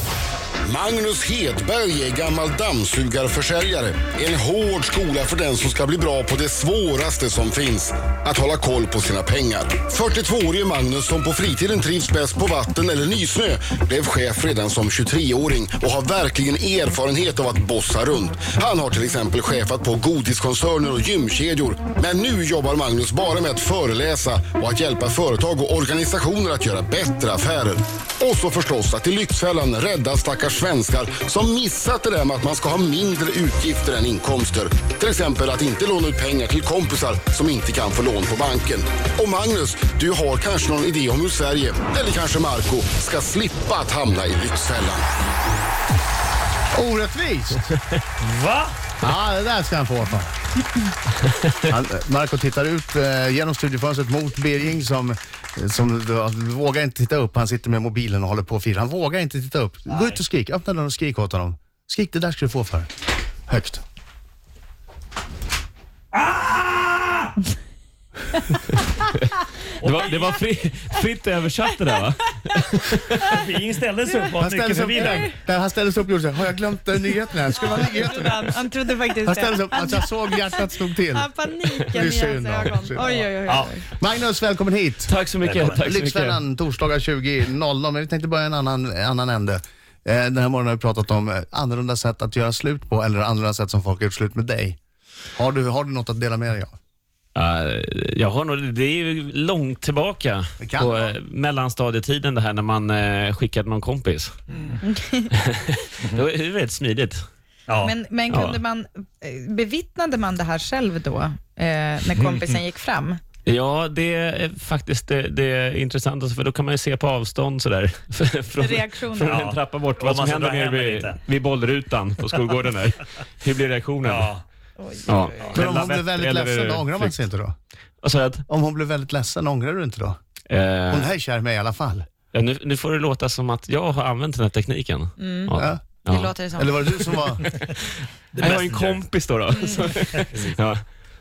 Magnus Hedberg är gammal dammsugarförsäljare. En hård skola för den som ska bli bra på det svåraste som finns. Att hålla koll på sina pengar. 42-årige Magnus som på fritiden trivs bäst på vatten eller nysnö blev chef redan som 23-åring och har verkligen erfarenhet av att bossa runt. Han har till exempel chefat på godiskoncerner och gymkedjor. Men nu jobbar Magnus bara med att föreläsa och att hjälpa företag och organisationer att göra bättre affärer. Och så förstås att i Lyxfällan rädda stackars svenskar som missat det där med att man ska ha mindre utgifter än inkomster. Till exempel att inte låna ut pengar till kompisar som inte kan få lån på banken. Och Magnus, du har kanske någon idé om hur Sverige, eller kanske Marco, ska slippa att hamna i Lyxfällan. Orättvist! Va? Ja, det där ska han få för. Han, Marco tittar ut eh, genom studiofönstret mot Birging som, som då, vågar inte titta upp. Han sitter med mobilen och håller på och filar. Han vågar inte titta upp. Gå ut och skrik. Öppna dörren och skrik åt honom. Skrik, det där ska du få för. Högt. Det var, det var fri, fritt översatt det där va? Bing ställde sig upp och Han var ställer mycket sig upp, förvirrad. där han ställer sig upp och gjorde så här, Har jag glömt eh, nyheten här? Skulle vara nyheter. Han, han trodde faktiskt Han det. ställer sig upp. Alltså, jag såg hjärtat slog till. Han Det paniken är i hans synd om- ögon. Oj, synd om. oj, oj. Ja. oj. Magnus, välkommen hit. Tack så mycket. Välkommen. Tack så mycket. Lyxfällan torsdagar 20.00. Men vi tänkte börja en annan, annan ände. Eh, Den här morgonen har vi pratat om eh, annorlunda sätt att göra slut på eller annorlunda sätt som folk har gjort slut med dig. Har du, har du något att dela med dig av? Ja, jag har nog, det är ju långt tillbaka Det kan på vara. eh, mellanstadietiden det här när man eh, skickade någon kompis. det var det var väldigt smidigt. Ja. Men, men kunde man, eh, bevittnade man det här själv då, eh, när kompisen gick fram? Ja, det är faktiskt det, det är intressant, alltså, för då kan man ju se på avstånd sådär. från, Reaktionen. från Ja. en trappa bort, Om vad man som ska händer dra nere hem eller vid, inte. vid bollrutan på skolgården. Där. Hur blir reaktionen? Ja. Oj. Ja. Men om hon Lavett blev väldigt eller ledsen, ångrar man flykt. sig inte då? Vad sa jag? Om hon blev väldigt ledsen, ångrar du inte då? Eh, Hon är kär med i alla fall. Ja, nu, nu får det låta som att jag har använt den här tekniken. Ja. Ja. Mm. Det Ja. låter det som. Eller var det du som var... Jag har ju en kompis då. Mm. då. Så- ja.